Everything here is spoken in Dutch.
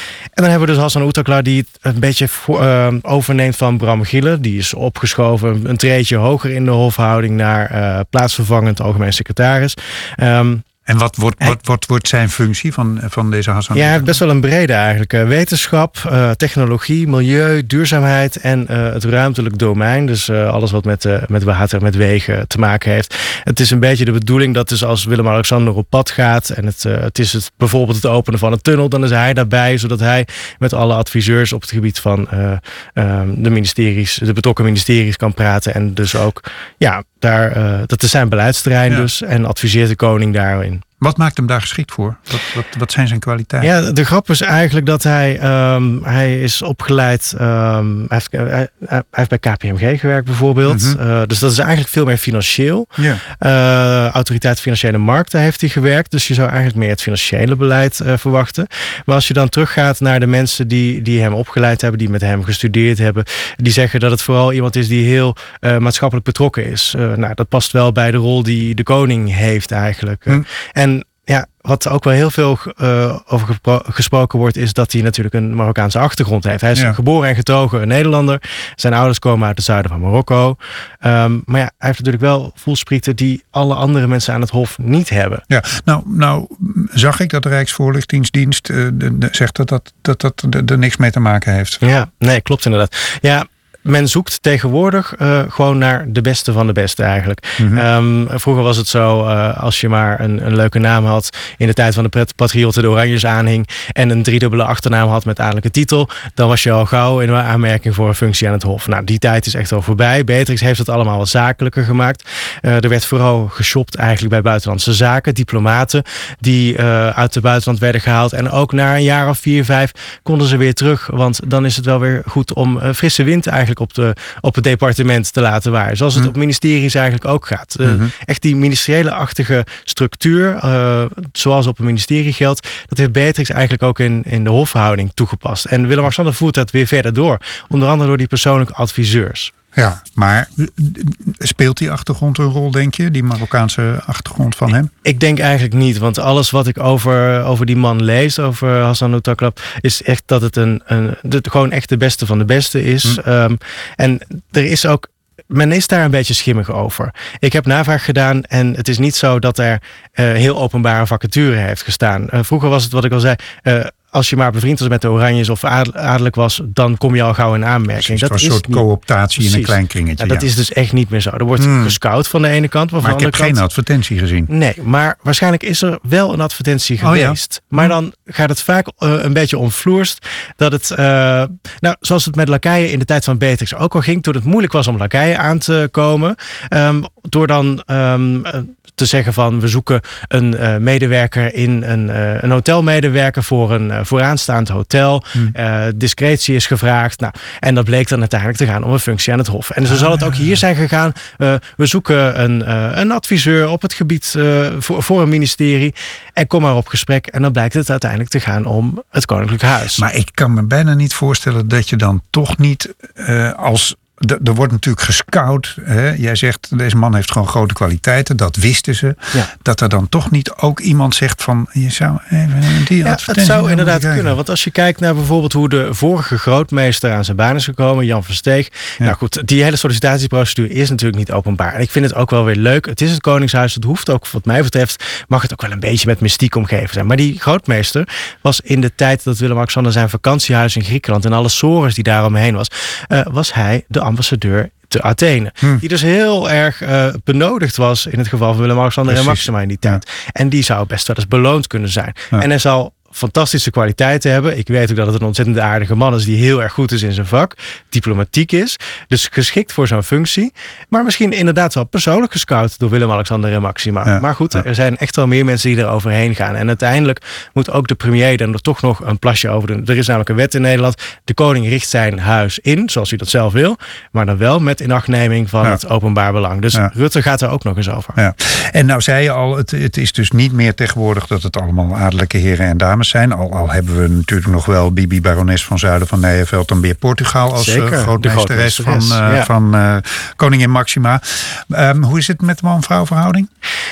En dan hebben we dus Hassan Outakla die het een beetje uh, overneemt van Bram Gielen. Die is opgeschoven een treetje hoger in de hofhouding naar uh, plaatsvervangend algemeen secretaris. Um, En wat wordt, wat, wat wordt zijn functie van, van deze Hassan? Ja, hij heeft best wel een brede eigenlijk. Eh, wetenschap, eh, technologie, milieu, duurzaamheid en eh, het ruimtelijk domein. Dus alles wat met, met water, met wegen te maken heeft. Het is een beetje de bedoeling dat dus als Willem-Alexander op pad gaat en het, het is het, bijvoorbeeld het openen van een tunnel, dan is hij daarbij, zodat hij met alle adviseurs op het gebied van ehm, de ministeries, de betrokken ministeries kan praten. En dus ook, ja, daar, dat is zijn beleidsterrein dus. En adviseert de koning daarin. Wat maakt hem daar geschikt voor? Wat, wat, wat zijn zijn kwaliteiten? Ja, de grap is eigenlijk dat hij, um, hij is opgeleid. Um, hij, heeft, hij, hij, heeft, bij KPMG gewerkt bijvoorbeeld. Mm -hmm. uh, dus dat is eigenlijk veel meer financieel. Uh, Autoriteit Financiële Markten heeft hij gewerkt. Dus je zou eigenlijk meer het financiële beleid uh, verwachten. Maar als je dan teruggaat naar de mensen die, die hem opgeleid hebben, die met hem gestudeerd hebben, die zeggen dat het vooral iemand is die heel maatschappelijk betrokken is. nou, dat past wel bij de rol die de koning heeft eigenlijk. Mm. En ja, wat ook wel heel veel uh, over gesproken wordt, is dat hij natuurlijk een Marokkaanse achtergrond heeft. Hij is Ja. geboren en getogen een Nederlander. Zijn ouders komen uit het zuiden van Marokko. Ehm, maar ja, hij heeft natuurlijk wel voelsprieten die alle andere mensen aan het Hof niet hebben. Ja, nou, nou zag ik dat de Rijksvoorlichtingsdienst eh, de- de- zegt dat dat, dat, dat er- er niks mee te maken heeft. Ja, nee, klopt inderdaad. Ja, men zoekt tegenwoordig eh, gewoon naar de beste van de beste eigenlijk. Mhm. Ehm, vroeger was het zo, eh, als je maar een, een leuke naam had in de tijd van de pret- patriotten, de Oranjes aanhing en een driedubbele achternaam had met adellijke titel, dan was je al gauw in aanmerking voor een functie aan het Hof. Nou, die tijd is echt al voorbij. Beatrix heeft het allemaal wat zakelijker gemaakt. Eh, er werd vooral geshopt eigenlijk bij buitenlandse zaken, diplomaten die uit het buitenland werden gehaald. En ook na een jaar of vier, vijf konden ze weer terug. Want dan is het wel weer goed om frisse wind eigenlijk op, de, op het departement te laten waaien. Zoals het Mhm. op ministeries eigenlijk ook gaat. Eh, Mhm. Echt die ministeriële-achtige structuur, eh, zoals op een ministerie geldt, dat heeft Beatrix eigenlijk ook in, in de hofverhouding toegepast. En Willem-Alexander voert dat weer verder door. Onder andere door die persoonlijke adviseurs. Ja, maar speelt die achtergrond een rol, denk je? Die Marokkaanse achtergrond van hem? Ik denk eigenlijk niet, want alles wat ik over, over die man lees, over Hassan Outaklap, is echt dat het een, een gewoon echt de beste van de beste is. Ehm, en er is ook. Men is daar een beetje schimmig over. Ik heb navraag gedaan en het is niet zo dat er eh, heel openbare vacature heeft gestaan. Eh, vroeger was het wat ik al zei. eh, als je maar bevriend was met de Oranjes of adel- adellijk was, dan kom je al gauw in aanmerking. Precies, het was een soort cooptatie in een klein kringetje. Ja, dat ja. is dus echt niet meer zo. Er wordt Hmm. gescout van de ene kant, maar, maar ik heb geen advertentie gezien. Nee, maar waarschijnlijk is er wel een advertentie Oh ja? geweest. Maar dan gaat het vaak eh, een beetje omvloerst. Dat het, eh, nou, zoals het met lakeien in de tijd van Beatrix ook al ging. Toen het moeilijk was om lakeien aan te komen. ehm, door dan ehm, eh, te zeggen van we zoeken een medewerker in een, een hotelmedewerker voor een vooraanstaand hotel. Hmm. Eh, discretie is gevraagd. Nou, en dat bleek dan uiteindelijk te gaan om een functie aan het Hof. En zo zal het ook hier zijn gegaan. Eh, we zoeken een, eh, een adviseur op het gebied eh, voor, voor een ministerie. En kom maar op gesprek. En dan blijkt het uiteindelijk te gaan om het Koninklijk Huis. Maar ik kan me bijna niet voorstellen dat je dan toch niet eh, als. Er wordt natuurlijk gescout. Hè? Jij zegt, deze man heeft gewoon grote kwaliteiten. Dat wisten ze. Ja. Dat er dan toch niet ook iemand zegt van... je zou even die Ja, het zou inderdaad kijken. kunnen. Want als je kijkt naar bijvoorbeeld hoe de vorige grootmeester aan zijn baan is gekomen, Jan Versteeg. Ja. Nou goed, die hele sollicitatieprocedure is natuurlijk niet openbaar. En ik vind het ook wel weer leuk. Het is het Koningshuis. Het hoeft ook, wat mij betreft, mag het ook wel een beetje met mystiek omgeven zijn. Maar die grootmeester was in de tijd dat Willem-Alexander zijn vakantiehuis in Griekenland en alle sores die daaromheen was, eh, was hij de ambassadeur te Athene. Hm. Die dus heel erg eh, benodigd was in het geval van Willem-Alexander en. Maxima in die tijd. En die zou best wel eens beloond kunnen zijn. Ja. En hij zal fantastische kwaliteiten hebben. Ik weet ook dat het een ontzettend aardige man is die heel erg goed is in zijn vak. Diplomatiek is. Dus geschikt voor zo'n functie. Maar misschien inderdaad wel persoonlijk gescout door Willem-Alexander en Maxima. Ja. Maar goed, Ja. er zijn echt wel meer mensen die er overheen gaan. En uiteindelijk moet ook de premier dan er toch nog een plasje over doen. Er is namelijk een wet in Nederland. De koning richt zijn huis in, zoals hij dat zelf wil. Maar dan wel met inachtneming van Ja. het openbaar belang. Dus. Rutte gaat er ook nog eens over. Ja. En nou zei je al, het, het is dus niet meer tegenwoordig dat het allemaal adellijke heren en dames zijn. Al, al hebben we natuurlijk nog wel Bibi Barones van Zuiden van Nijenveld en Beer Portugal als eh, Zeker, grootmeesteres van, eh, ja. van eh, koningin Maxima. Ehm, hoe is het met de man-vrouw verhouding?